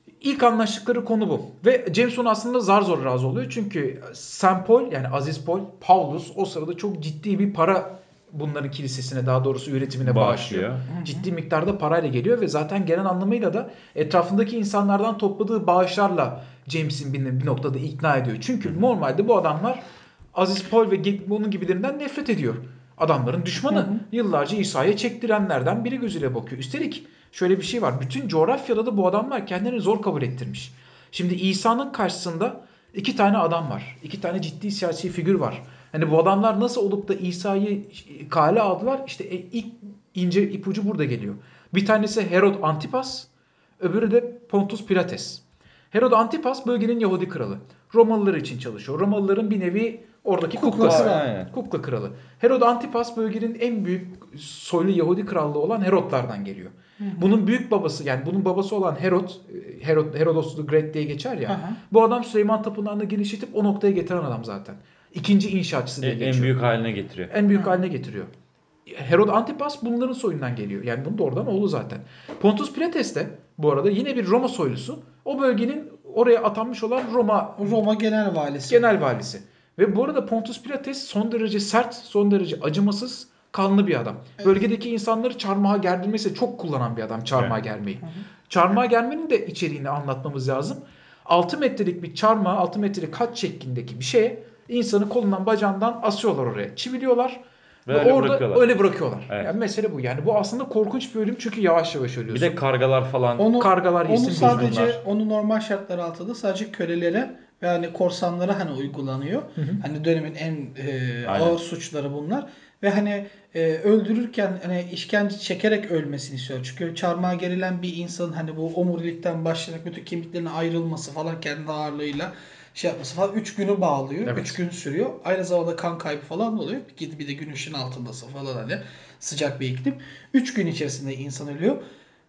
İlk anlaştıkları konu bu. Ve Jameson aslında zar zor razı oluyor. Çünkü St. Paul yani Aziz Paul, Paulus o sırada çok ciddi bir para bunların kilisesine daha doğrusu üretimine bağışlıyor. Bağışlıyor. Ciddi miktarda parayla geliyor ve zaten gelen anlamıyla da etrafındaki insanlardan topladığı bağışlarla James'in bir, bir noktada ikna ediyor. Çünkü normalde bu adamlar Aziz Paul ve bunun gibilerinden nefret ediyor. Adamların düşmanı. Hı hı. Yıllarca İsa'ya çektirenlerden biri gözüyle bakıyor. Üstelik şöyle bir şey var. Bütün coğrafyada da bu adamlar kendilerini zor kabul ettirmiş. Şimdi İsa'nın karşısında iki tane adam var. İki tane ciddi siyasi figür var. Hani bu adamlar nasıl olup da İsa'yı kale aldılar? İşte e, ilk ince ipucu burada geliyor. Bir tanesi Herod Antipas, öbürü de Pontus Pilates. Herod Antipas bölgenin Yahudi kralı. Romalılar için çalışıyor. Romalıların bir nevi oradaki Kukla kuklası. Aynen. Kukla kralı. Herod Antipas bölgenin en büyük soylu Yahudi krallığı olan Herodlardan geliyor. Bunun büyük babası yani bunun babası olan Herod, Herod Herodos the Great diye geçer ya. Aha. Bu adam Süleyman Tapınağı'nı genişletip o noktaya getiren adam zaten. İkinci inşaatçısı diye En, geçiyor. en büyük haline getiriyor. En büyük haline getiriyor. Herod Antipas bunların soyundan geliyor. Yani bunun da oradan oğlu zaten. Pontus Pilates de bu arada yine bir Roma soylusu. O bölgenin oraya atanmış olan Roma Roma genel valisi. genel valisi. Ve bu arada Pontus Pilates son derece sert, son derece acımasız, kanlı bir adam. Bölgedeki insanları çarmıha gerdirmesi çok kullanan bir adam çarmıha germeyi. Çarmıha germenin de içeriğini anlatmamız lazım. 6 metrelik bir çarmıha, 6 metrelik kat şeklindeki bir şeye insanı kolundan bacağından asıyorlar oraya. Çiviliyorlar. Ve Ve, öyle orada bırakıyorlar. öyle bırakıyorlar. Evet. Yani mesele bu. Yani bu aslında korkunç bir ölüm çünkü yavaş yavaş Bir ölüyorsun. de kargalar falan. Onu, Kargalar onu yesin sadece bunlar. onu normal şartlar altında sadece kölelere ve hani korsanlara hani uygulanıyor. Hani dönemin en e, Aynen. ağır suçları bunlar ve hani e, öldürürken hani işkence çekerek ölmesini istiyor. Çünkü çarmıha gerilen bir insanın hani bu omurilikten başlayarak bütün kemiklerinin ayrılması falan kendi ağırlığıyla şey yapması falan 3 günü bağlıyor. 3 Evet. gün sürüyor. Aynı zamanda kan kaybı falan da oluyor. Bir, bir de güneşin altındasın falan hani sıcak bir iklim. 3 gün içerisinde insan ölüyor.